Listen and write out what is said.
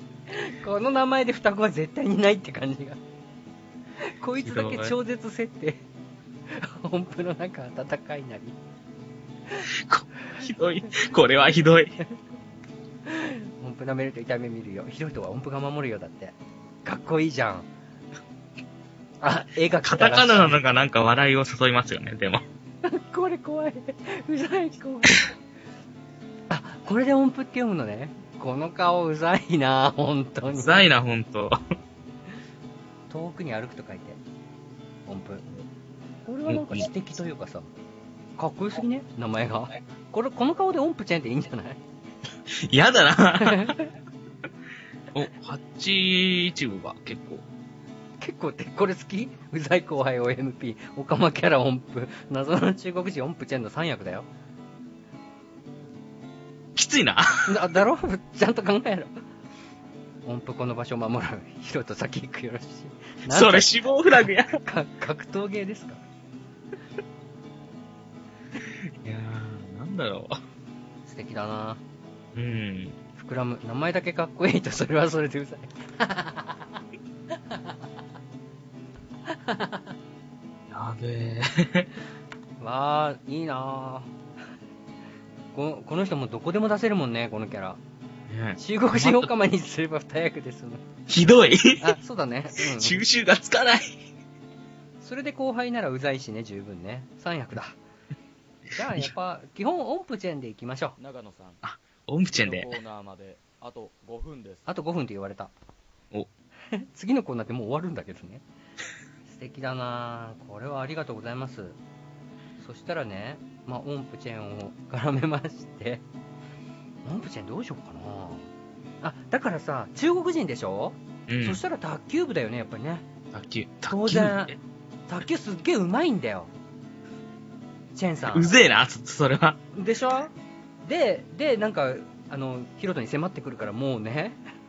この名前で双子は絶対にないって感じが。こいつだけ超絶設定。音符の中戦いなり。こひどい。これはひどい。音符舐めると痛み見るよ。ひどい人は音符が守るよだって。かっこいいじゃん。あ、絵がカタカナなのがなんか笑いを誘いますよね、でも。これ怖い。うざい、怖い。あ、これで音符って読むのね。この顔うざいな、本当に。うざいな、ほんと。遠くに歩くと書いて。音符。これはなんか詩的というかさ、かっこよすぎね名前が。これ、この顔で音符ちゃんっていいんじゃない？嫌だな。お、815が結構。結構って、これ好き？うざい後輩 OMP、オカマキャラ音符、謎の中国人音符チェンの3役だよ。きついな。だ、だろ？ちゃんと考えろ。音符この場所を守る。ヒロと先行くよろしい。それ死亡フラグや。格闘芸ですか？やー、なんだろ素敵だなう。うん。膨らむ。名前だけかっこいいと、それはそれでうざい。やべえ。わあ、いいなここの人もどこでも出せるもんね、このキャラ。ね中国人オカマにすれば二役ですもん。ひどい。あ、そうだね。うん、収集がつかない。それで後輩ならうざいしね、十分ね。三役だ。じゃあ、やっぱ、基本音符チェーンでいきましょう。長野さん、音符チェンでコーナーまであと5分です。あと5分って言われた。お、次のコーナーってもう終わるんだけどね。素敵だなぁこれはありがとうございます。そしたらね、まあ、音符チェーンを絡めまして、音符チェーンどうしようかなあ、だからさ、中国人でしょ、うん。そしたら卓球部だよね、やっぱりね。卓球。当然卓球すっげえうまいんだよ。チェーンさん。うぜえな、そそれは。でしょ？で、で、なんか、あの、ヒロトに迫ってくるから、もうね、